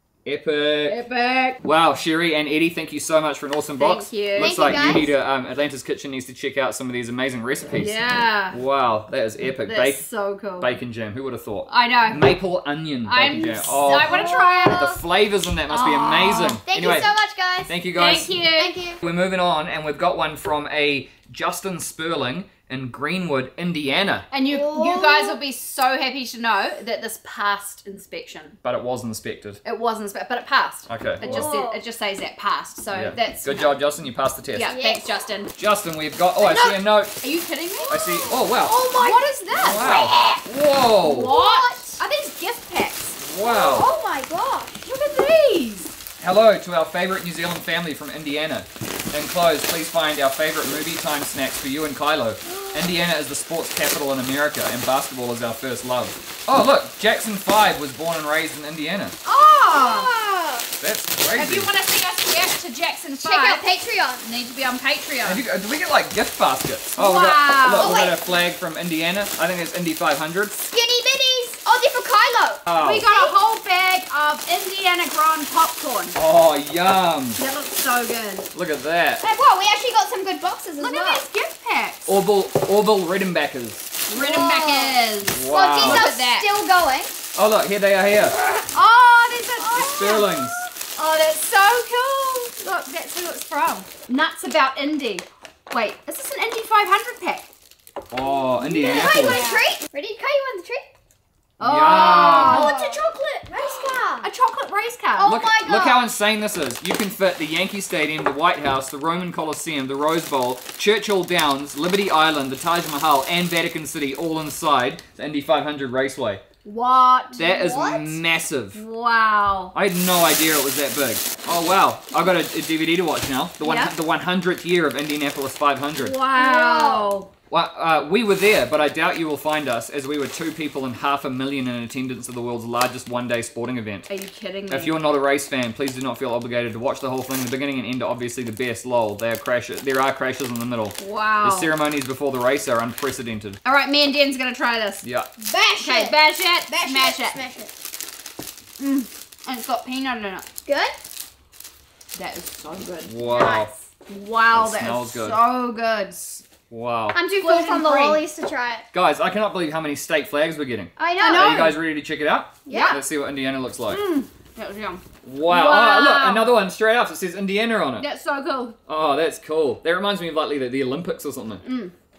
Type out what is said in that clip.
Epic. Epic. Wow, Sherry and Eddie, thank you so much for an awesome Thank box. you. Looks Thank like you guys. need to. Um, Atlanta's Kitchen needs to check out some of these amazing recipes. Yeah. Wow, that is epic. That's Bacon, so cool. bacon jam. Who would have thought? I know. Maple onion bacon I'm. jam. s- Oh, I want to try it. the flavors in that must be Oh. amazing. Thank anyway, you so much, guys. thank you guys. Thank you. Thank you. We're moving on, and we've got one from a Justin Sperling in Greenwood, Indiana. And you, you oh. guys will be so happy to know that this passed inspection. But it was inspected. It wasn't inspected, but it passed. Okay. It just said, it just says that passed. So Yeah. that's Good job, Justin. You passed the test. Yeah, Yes. thanks, Justin. Justin, we've got. Oh, I see a note. Are you kidding me? I see. Oh, wow. Oh my! What is this? Wow. Whoa. What? Are these gift packs? Wow. Oh my gosh. Look at these. Hello to our favorite New Zealand family from Indiana. Enclosed, please find our favorite movie time snacks for you and Kylo. Oh, Indiana is the sports capital in America, and basketball is our first love. Oh, look, Jackson 5 was born and raised in Indiana. Oh! oh! That's crazy. If you want to see us react to Jackson 5, Check out 5, Patreon. need to be on Patreon. You do we get like gift baskets? Oh, we Wow. got, look, Oh, we got oh, a flag from Indiana. I think it's Indy 500. Skinny bitties. Oh, they're for Kylo. Oh, We got a whole bag of Indiana Grand popcorn. oh yum. That looks so good. Look at that. Hey, whoa, we actually got some good boxes as Look well. at these gift packs. Orville, Orville Redenbacher's. Riddenbackers. Wow. Well, these Look are at that. still going. Oh, look, here they are here. Oh, there's a Sterlings. Oh, that's so cool. Look, that's who it's from. Nuts about Indy. Wait, is this an Indy 500 pack? Oh, Kai, you want Indianapolis. a treat? Ready? Kai, you want the treat? Oh, Yum. Oh, it's a chocolate race car. a chocolate race car. Oh Look, my god. look how insane this is. You can fit the Yankee Stadium, the White House, the Roman Coliseum, the Rose Bowl, Churchill Downs, Liberty Island, the Taj Mahal, and Vatican City all inside the Indy 500 Raceway. What? That is What? massive. Wow. I had no idea it was that big. Oh wow, I've got a, a DVD to watch now. The one, Yeah. the 100th year of Indianapolis 500. Wow. Well, uh, we were there, but I doubt you will find us, as we were two people and half a million in attendance of the world's largest one-day sporting event. Are you kidding me? If you're not a race fan, please do not feel obligated to watch the whole thing. The beginning and end are obviously the best. Lol, they are crashes. There are crashes in the middle. wow. The ceremonies before the race are unprecedented. All right, me and Dan's gonna try this. Yeah. Bash Okay, it. bash it, Bash smash it. it. Smash it. And it's got peanut in it. Good? That is so good. Wow. Nice. Wow, It that smells is good. so good. Wow. I'm too full from the Gluten-free. lollies to try it. Guys, I cannot believe how many state flags we're getting. I know. I know. Are you guys ready to check it out? Yeah. Let's see what Indiana looks like. That was yum. Wow. Wow. Oh, look, another one straight up. It says Indiana on it. That's so cool. Oh, that's cool. That reminds me of like the, the Olympics or something. Mm.